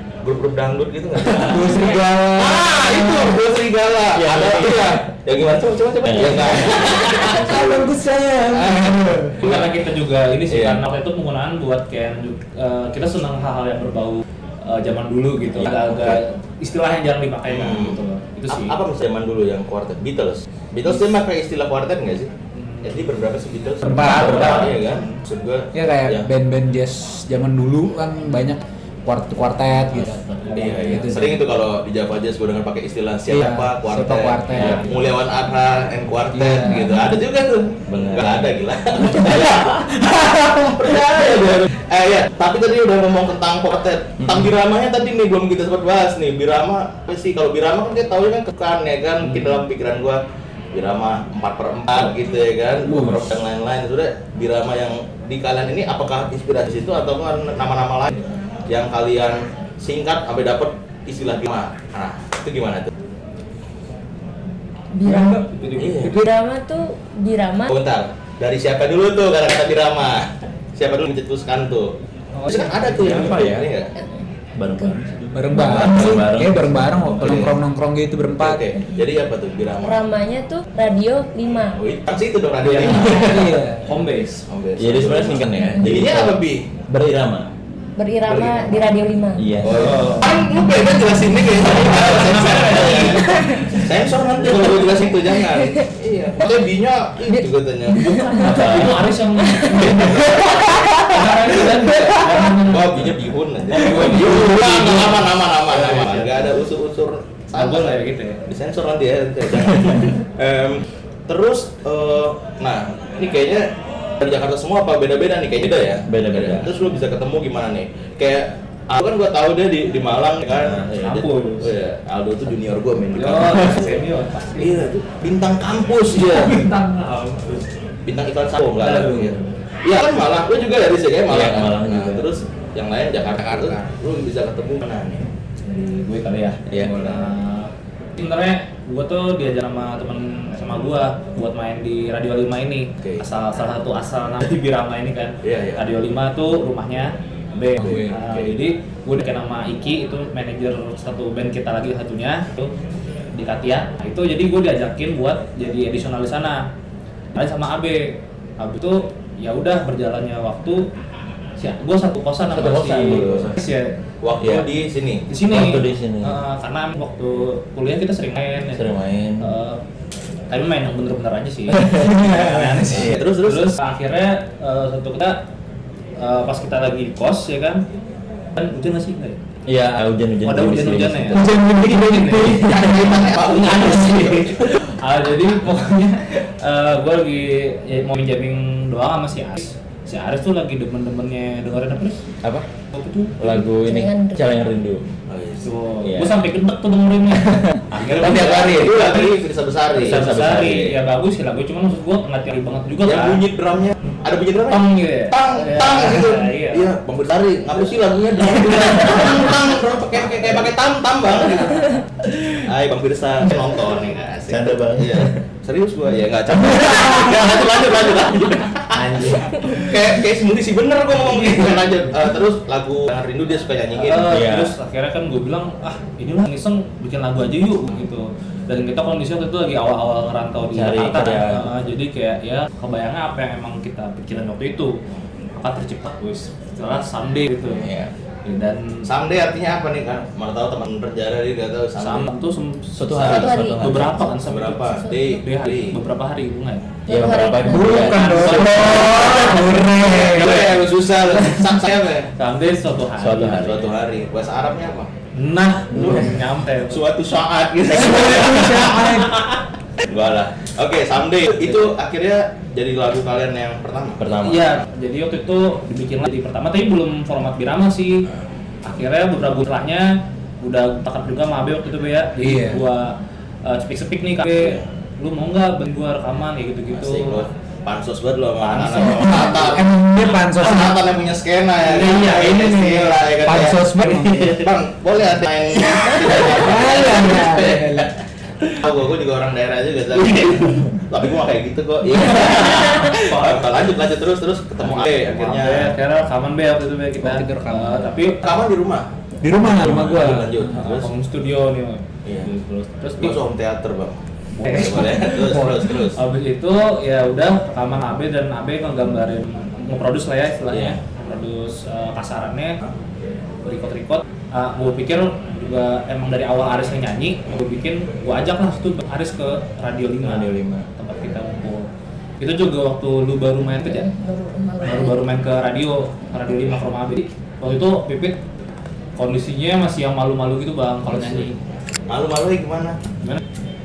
grup-grup dangdut gitu nggak? Duo serigala. ah itu duo serigala. Iya, ada iya. itu ya. Ya gimana coba coba coba. Iya. Ya enggak. Kalau sayang. karena kita juga ini sih Iya. karena waktu itu penggunaan buat kayak eh, kita senang hal-hal yang berbau eh, zaman dulu gitu Iya, agak-agak istilah yang jarang dipakai kan Hmm. gitu loh itu sih Apa misalnya zaman dulu yang quartet Beatles? Beatles dia pakai istilah quartet nggak sih? Hmm. Jadi berberapa sih Beatles? Berempat. berempat ya kan? Maksud gua Ya kayak ya. band-band jazz zaman dulu kan banyak kuart kuartet gitu. Iya, iya. Gitu. Sering itu kalau di Java Jazz gue dengar pakai istilah siapa Iya, quartet, siapa quartet. Ya, Mulyawan Arha and quartet Iya. gitu. Ada juga tuh. Bener. Gak ada gila. Percaya deh. Eh ya, tapi tadi udah ngomong tentang quartet. Tentang biramanya tadi nih belum kita sempat bahas nih. Birama apa sih? Kalau birama kan kita tahu kan kekan ya kan. Di dalam pikiran gua Birama 4 per 4 gitu ya kan, per dan lain-lain. Sudah Birama yang di kalian ini apakah inspirasi itu atau kan nama-nama lain yang kalian singkat sampai dapat istilah Birama? Nah, itu gimana tuh? Birama. Iya. Birama tuh Birama. Oh, bentar. Dari siapa dulu tuh kata-kata Birama? Siapa dulu mencetuskan tuh? Oh, kan ada tuh yang Siapa ya? Bareng-bareng. Bareng-bareng sih. Bareng-bareng. Kayak bareng-bareng kok nongkrong-nongkrong gitu berempat. Oke, jadi apa tuh Birama? Ramanya tuh Radio 5. Oh, itu kan sih itu dong radio Iya. ini. Iya. home base Oh, biasa. Jadi sebenarnya singkat ya. Jadinya apa bi? Berirama. Berirama di Radio 5. Iya. Oh, kan lu pengen jelasin nih kayaknya. Sensor nanti kalau gue jelasin itu jangan. Iya. Makanya B-nya itu katanya. itu Aris yang Wah, B-nya bihun aja. Bihun. Aman, aman, aman, aman, aman. Enggak ada unsur-unsur Sabun lah ya gitu ya. Disensor nanti ya. terus eh, nah, ini kayaknya dari Jakarta semua apa beda-beda nih kayaknya beda ya? Beda-beda. Terus lu bisa ketemu gimana nih? Kayak Aku kan gua tahu dia di, di Malang kan. Iya, dia- kampus. Iya, Aldo tuh junior gua main di kampus. senior pasti. Iya, itu bintang kampus ya. Bintang bintang iklan sapo enggak ada. Aduh. Iya. Iya kan Malang, lu juga dari sini Malang. Iya, kan? Malang Nah, juga. terus yang lain Jakarta, Terus lu bisa ketemu mana nih? gue kali ya. Iya. Nah, sebenarnya gue tuh diajar sama temen sama gue buat main di Radio 5 ini. Oke. Asal salah satu asal nama di Birama ini kan. Iya, iya. Radio 5 tuh rumahnya B. Oke, Nah, oke. Jadi gue dikenal nama Iki itu manajer satu band kita lagi satunya itu di Katia. Nah, itu jadi gue diajakin buat jadi edisional di sana. Lain sama AB. AB itu ya udah berjalannya waktu gue satu kosan sama Satu kosan, si kosan. ya, Waktu Iya. di sini. di sini. Waktu di sini. Eh, karena waktu kuliah kita sering main. ya. Sering main. Eh, tapi main yang bener-bener aja sih. Sih. Iya, terus, terus? akhirnya eh, satu kita eh, pas kita lagi di kos ya kan. Kan hujan nggak sih? Nggak ya? Iya, hujan-hujan. Ada hujan-hujan ya. Hujan Hujan Aneh sih. Ah, jadi pokoknya eh, gue lagi ya, mau pinjamin doang sama si Aris. Si Aris tuh lagi demen-demennya dengerin apa nih? Apa? Apa tuh? Lagu ini Celengan Rindu. Celengan Rindu. Oh, iya. Tuh, Iya. gue sampai gedek tuh dengerinnya. Akhirnya Kan tiap hari itu lagi Firsa Besari. Bisa besari, ya bagus sih lagu cuman maksud gua nggak tiap banget juga Yang kan. bunyi drumnya ada bunyi drumnya? tang gitu ya. Tang, Ya, tang gitu. Iya. Iya, Bang Besari, ngapa sih lagunya drum tang, tang, drum pakai kayak kayak pakai tam tam bang gitu. Hai Bang Firsa, nonton nih nggak asik. Canda banget. Iya. Serius gua ya nggak canda. Nggak, lanjut lanjut lanjut Kayak kayak sendiri sih bener gua ngomong gitu lanjut. Eh, terus lagu Rindu dia suka nyanyiin. Eh, Iya. Terus akhirnya kan gue bilang, ah inilah iseng bikin lagu aja yuk gitu. Dan kita kondisi waktu itu lagi awal-awal ngerantau di Cari Jakarta kan. Eh, jadi kayak ya kebayangnya apa yang emang kita pikiran waktu itu maka tercipta wis setelah someday gitu. Iya. Dan Someday artinya apa nih kan? Mana tahu teman berjarah dia nggak tahu Sam someday. Suatu se- hari, Suatu hari. beberapa kan sampai Beberapa itu. day, Day hari, beberapa hari bunga ya. Iya, Satu hari. beberapa Bukan dong. Kalau yang susah, sam saya apa? ya? Someday suatu hari. Suatu hari. Suatu hari. Bahasa Arabnya apa? Nah, lu nyampe. Suatu saat gitu. Enggak lah. Oke, someday itu akhirnya jadi lagu kalian yang pertama. Pertama. Iya, jadi waktu itu dibikin lagi pertama tapi belum format birama sih. Akhirnya beberapa bulan setelahnya udah takap juga sama Abe waktu itu Be, ya. Jadi Iya. gua uh, cepik-cepik nih Kak. Be, Lu mau nggak bantu gua rekaman kayak gitu-gitu. Pansos banget lo sama Pansos. anak-anak. Emang dia pansos. Oh, Natal yang punya skena ya. Iya, ini nih. Skena, ya kan, Pansos ya. banget. Bang, boleh ada yang Iya, iya. Gua, gua juga orang daerah juga tapi tapi gua nggak kayak gitu kok. Iya. Apa, lanjut lanjut terus terus ketemu Abe akhirnya. Akhirnya rekaman Be waktu itu Be kita. Itu rekaman. Uh, tapi Kapan di rumah? Di rumah, rumah gua. Lanjut. uh, Terus home studio nih. Iya. Terus terus Terus home teater bang. Boleh. Terus, terus, terus. Abis itu ya udah rekaman AB dan AB ngegambarin ngeproduce lah ya istilahnya. Iya. Produce uh, kasarannya, record-record. Uh, gue pikir juga emang dari awal Aris yang nyanyi, gue bikin gue ajak lah tuh Aris ke Radio 5 Radio 5. tempat kita ngumpul. Itu juga waktu lu baru main kerja, Baru baru baru main ke radio, Radio 5 ke rumah AB. Waktu itu Pipit kondisinya masih yang malu-malu gitu bang kalau nyanyi. Malu-malu gimana? Gimana?